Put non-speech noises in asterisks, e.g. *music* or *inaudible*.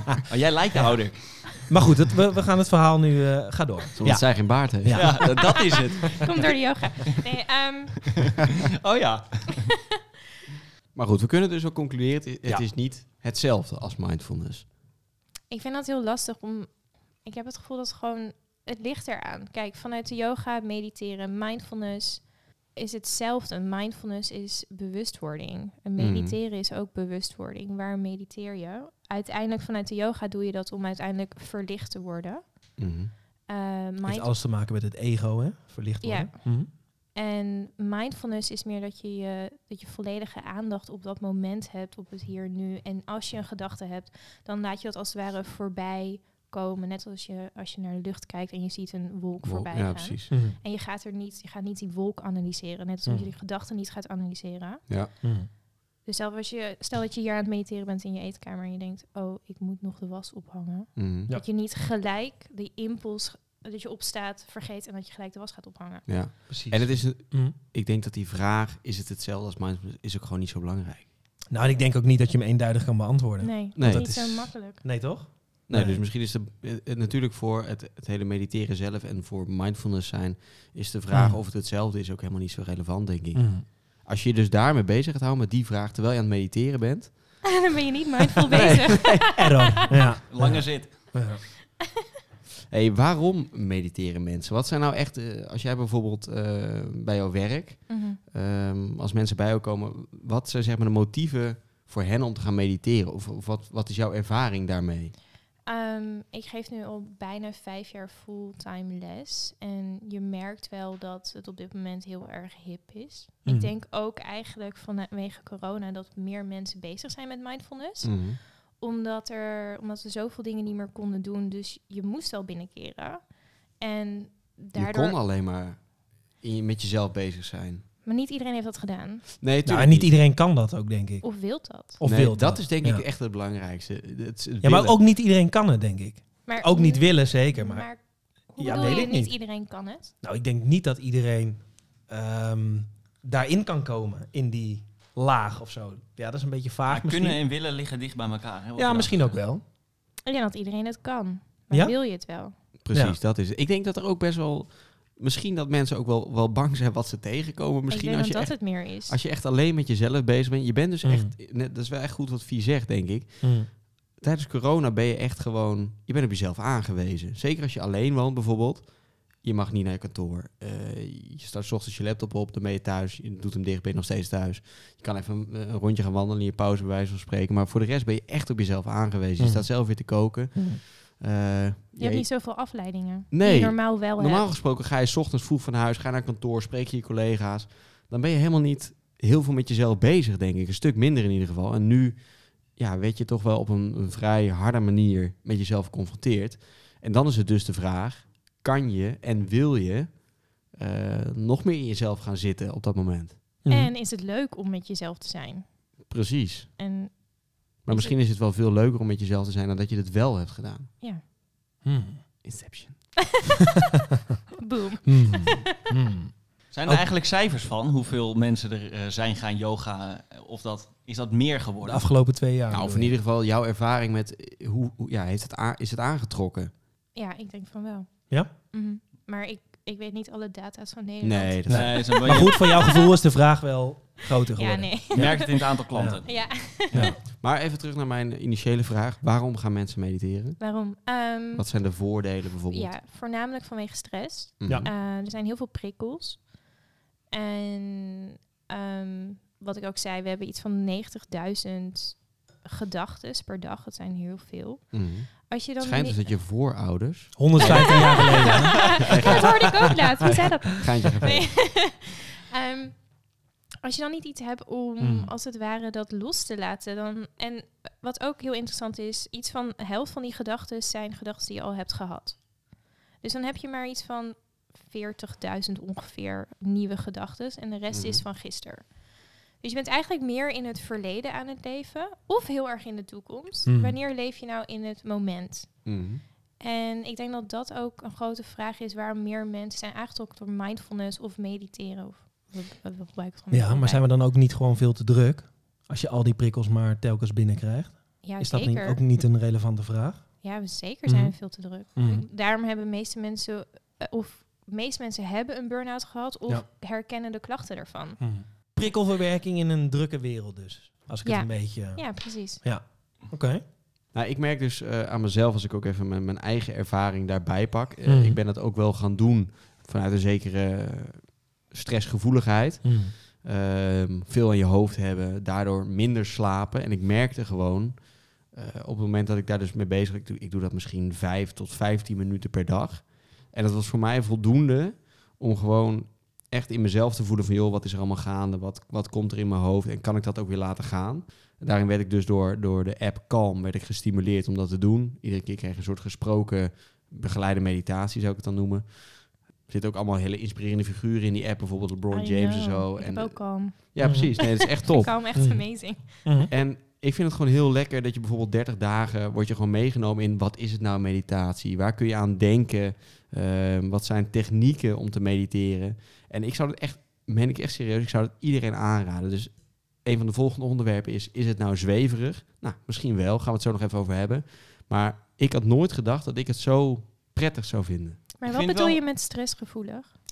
Oh, jij lijkt ouder. Maar goed, het- we, we gaan het verhaal nu... eh, ga door. Zodat zij geen baard heeft. Ja. Ja, dat- dat is het. Kom door de yoga. Nee, ehm, Oh ja. Maar goed, we kunnen dus ook concluderen, het het Ja. is niet hetzelfde als mindfulness. Ik vind dat heel lastig om. Ik heb het gevoel dat het gewoon. Het ligt eraan. Kijk, vanuit de yoga, mediteren, mindfulness is hetzelfde. Mindfulness is bewustwording. En Mhm. mediteren is ook bewustwording. Waar mediteer je? Uiteindelijk vanuit de yoga doe je dat om uiteindelijk verlicht te worden. Mhm. Eh, Het heeft mind- alles te maken met het ego, hè? Verlicht Ja. worden. en mindfulness is meer dat je, je dat je volledige aandacht op dat moment hebt, op het hier en nu. En als je een gedachte hebt, dan laat je dat als het ware voorbij komen. Net als je, als je naar de lucht kijkt en je ziet een wolk voorbij Ja, gaan. precies. En je gaat er niet, je gaat niet die wolk analyseren. Net zoals Mm. je die gedachten niet gaat analyseren. Ja. Dus zelfs als je, stel dat je hier aan het mediteren bent in je eetkamer en je denkt, oh, ik moet nog de was ophangen. Mhm. Ja. Dat je niet gelijk die impuls dat je opstaat, vergeet en dat je gelijk de was gaat ophangen. ja. Precies. En het is, een- Mhm. ik denk dat die vraag, is het hetzelfde als mindfulness, is ook gewoon niet zo belangrijk. Nou, en ik denk ook niet dat je hem eenduidig kan beantwoorden. Nee, Nee, Nee. dat Dat is niet is- zo makkelijk. *laughs* toch? Nee, Nee. dus misschien is de, eh, eh, natuurlijk voor het, het hele mediteren zelf en voor mindfulness zijn, is de vraag Mm. of het hetzelfde is ook helemaal niet zo relevant, denk ik. Als je je dus daarmee bezig gaat houden met die vraag terwijl je aan het mediteren bent. Dan ben je niet *laughs* mindful bezig. *laughs* Error. Ja. Langer zit. Ja. hey, waarom mediteren mensen? Wat zijn nou echt, eh, als jij bijvoorbeeld eh, bij jouw werk, Mhm. ehm, als mensen bij jou komen, wat zijn zeg maar de motieven voor hen om te gaan mediteren? Of, of wat, wat is jouw ervaring daarmee? Ehm, ik geef nu al bijna vijf jaar fulltime les. En je merkt wel dat het op dit moment heel erg hip is. Mhm. Ik denk ook eigenlijk vanwege corona dat meer mensen bezig zijn met mindfulness. Mhm. Omdat, er, omdat we zoveel dingen niet meer konden doen. Dus je moest wel binnenkeren. En Je daardoor... kon alleen maar in- met jezelf bezig zijn. Maar niet iedereen heeft dat gedaan. Nee, Nou, tuurlijk en niet iedereen kan dat ook, denk ik. Of wil dat. Of Nee, wil dat is denk ik Ja. echt het belangrijkste. Het- het Ja, maar willen. ook niet iedereen kan het, denk ik. Maar Ook niet willen, zeker. Maar Maar hoe Ja, bedoel weet je ik niet niet. iedereen kan het? Nou, ik denk niet dat iedereen ehm, daarin kan komen, in die laag of zo. Ja, dat is een beetje vaag Maar misschien. kunnen en willen liggen dicht bij elkaar. hè, wat ja, we misschien ook dachten. wel. Ik denk dat iedereen het kan. Maar Ja? wil je het wel? Precies, Ja. dat is het. Ik denk dat er ook best wel... Misschien dat mensen ook wel, wel bang zijn wat ze tegenkomen. Misschien ik denk als dat je, dat echt, het meer is. als je echt alleen met jezelf bezig bent. Je bent dus Mm. echt... net- Dat is wel echt goed wat Vie zegt, denk ik. Hmm. Tijdens corona ben je echt gewoon... Je bent op jezelf aangewezen. Zeker als je alleen woont bijvoorbeeld. Je mag niet naar je kantoor. Eh, je start 's ochtends je laptop op, dan ben je thuis. Je doet hem dicht, ben je nog steeds thuis. Je kan even een, een rondje gaan wandelen in je pauze bij wijze van spreken. Maar voor de rest ben je echt op jezelf aangewezen. Je Mm. staat zelf weer te koken. Hmm. Eh, Je hebt je- niet zoveel afleidingen. Nee. Die je normaal wel Normaal hebt. gesproken ga je 's ochtends vroeg van huis, ga naar kantoor, spreek je je collega's. Dan ben je helemaal niet heel veel met jezelf bezig, denk ik. Een stuk minder in ieder geval. En nu ja, weet je toch wel op een, een vrij harde manier met jezelf geconfronteerd. En dan is het dus de vraag, kan je en wil je eh, nog meer in jezelf gaan zitten op dat moment? Mhm. En is het leuk om met jezelf te zijn? Precies. En Maar misschien is het wel veel leuker om met jezelf te zijn dan dat je het wel hebt gedaan. ja, *laughs* Inception. boom. Hmm. Zijn er Ook- eigenlijk cijfers van hoeveel mensen er eh, zijn gaan yoga? eh, Of dat, is dat meer De geworden? afgelopen twee jaar. Nou, of in bedoel ieder geval jouw ervaring met eh, hoe, hoe ja, heeft het aan- is het aangetrokken? Ja, ik denk van wel. Ja? Mhm. Maar ik, ik weet niet alle data's van Nederland. Nee, dat nee, is een Maar beetje- goed, voor jouw gevoel is de vraag wel groter Ja, geworden. nee. Je merkt het in het aantal klanten. *laughs* Ja, Maar even terug naar mijn initiële vraag. Waarom gaan mensen mediteren? waarom? Ehm, Wat zijn de voordelen bijvoorbeeld? ja, voornamelijk vanwege stress. Mhm. Ja. Eh, er zijn heel veel prikkels. En ehm, wat ik ook zei, we hebben iets van 90.000 gedachten per dag. Dat zijn heel veel. Mhm. Als je Het dan schijnt ni- dus dat je voorouders... 115 jaar geleden. *laughs* dat hoorde ik ook laatst. Wie zei dat? *laughs* Geintje gevecht. Nee. Ehm, als je dan niet iets hebt om Mm. als het ware dat los te laten, dan. En wat ook heel interessant is, iets van de helft van die gedachten zijn gedachten die je al hebt gehad. Dus dan heb je maar iets van 40.000 ongeveer nieuwe gedachten en de rest is Mhm. van gisteren. Dus je bent eigenlijk meer in het verleden aan het leven of heel erg in de toekomst. Mm. Wanneer leef je nou in het moment? Mhm. En ik denk dat dat ook een grote vraag is waarom meer mensen zijn aangetrokken door mindfulness of mediteren. Of we, we- we gebruiken het Ja, maar zijn we dan ook niet gewoon veel te druk? Als je al die prikkels maar telkens binnenkrijgt. Ja, Is dat zeker. niet, ook niet een relevante vraag? Ja, we zeker zijn Mhm. we veel te druk. Mhm. Ik- Daarom hebben de meeste mensen, eh, of de meeste mensen hebben een burn-out gehad of herkennen de klachten ervan. Prikkelverwerking in een drukke wereld dus. Als ik Ja. het een beetje... Ja, precies. Oké. Nou, ik merk dus eh, aan mezelf, als ik ook even mijn, mijn eigen ervaring daarbij pak. eh, Mhm. Ik ben dat ook wel gaan doen vanuit een zekere eh, stressgevoeligheid. Mhm. Ehm, veel aan je hoofd hebben, daardoor minder slapen. En ik merkte gewoon, eh, op het moment dat ik daar dus mee bezig was, ik doe, ik doe dat misschien 5 tot 15 minuten per dag. En dat was voor mij voldoende om gewoon echt in mezelf te voelen van, joh, wat is er allemaal gaande? Wat, wat komt er in mijn hoofd? En kan ik dat ook weer laten gaan? Daarin werd ik dus door, door de app Calm werd ik gestimuleerd om dat te doen. Iedere keer kreeg ik een soort gesproken begeleide meditatie, zou ik het dan noemen. Er zitten ook allemaal hele inspirerende figuren in die app, bijvoorbeeld LeBron I James en know. zo. Ik en, heb ook kalm. ja, Mhm. precies. Nee, dat is echt *laughs* Ik top. kalm echt Mhm. amazing. En ik vind het gewoon heel lekker dat je bijvoorbeeld 30 dagen wordt je gewoon meegenomen in wat is het nou meditatie? Waar kun je aan denken? Ehm, wat zijn technieken om te mediteren? En ik zou het echt, meen ik echt serieus, ik zou het iedereen aanraden. Dus een van de volgende onderwerpen is, is het nou zweverig? Nou, misschien wel, gaan we het zo nog even over hebben. Maar ik had nooit gedacht dat ik het zo prettig zou vinden. Maar Ik wat vind bedoel wel- je met stressgevoelig?